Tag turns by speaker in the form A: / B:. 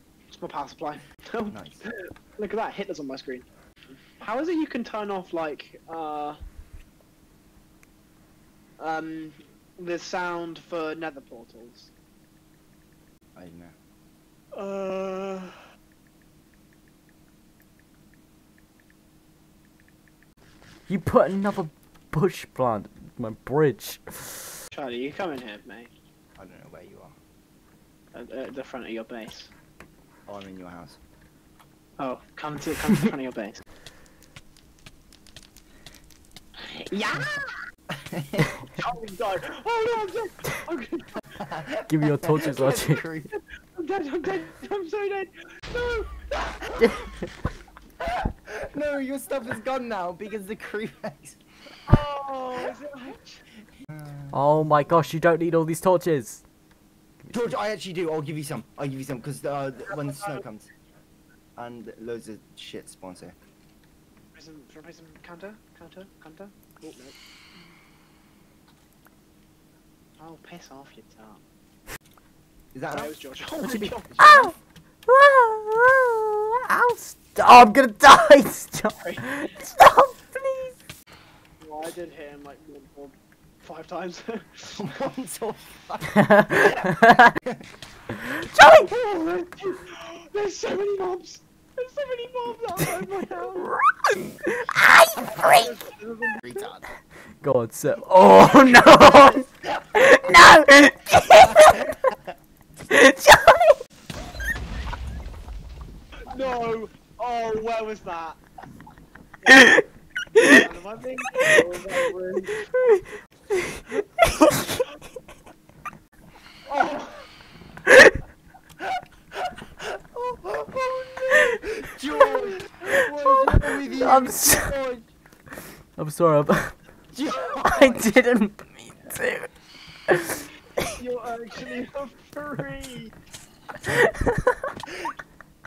A: It's my power supply. Oh,
B: nice.
A: Look at that, Hitler's on my screen. How is it you can turn off like uh um the sound for nether portals?
B: I don't know.
A: Uh
C: You put another bush plant in my bridge.
A: Charlie, you come in here, mate.
B: I don't know where you are.
A: At, at the front of your base.
B: Oh, I'm in your house.
A: Oh, come to come to the front of your base. Yeah! oh, dead. Oh no, I'm dead. I'm dead.
C: Give me your torches, Archie.
A: I'm dead. I'm dead. I'm so dead. No.
B: no, your stuff is gone now because the creeper.
A: Oh, is it like...
C: Oh my gosh, you don't need all these torches.
B: George, I actually do. I'll give you some. I'll give you some because uh, when the snow comes, and loads of shit spawns here.
A: Play some, should I play some counter? Counter? Counter? Oh, no. Oh, piss off, you tart.
B: Is that
A: That
B: enough?
A: was George. Oh,
C: do you mean?
A: George.
C: Ow! Ow! Ow! Stop! I'm gonna die! Stop! Stop, please!
A: Well, I did hit him like more, more, five times.
B: Once or
C: Charlie!
A: Oh, There's so many mobs! There's so many mobs outside my house!
C: Run! I freak!
B: retard.
C: Go on, sir. Oh no! No! Charlie!
A: No! Oh, where was that? Am I being- or was that rude? Oh,
B: no! George! What is wrong with you?
C: I'm so- I'm sorry, I'm...
B: George!
C: I didn't mean to.
A: You're actually a free.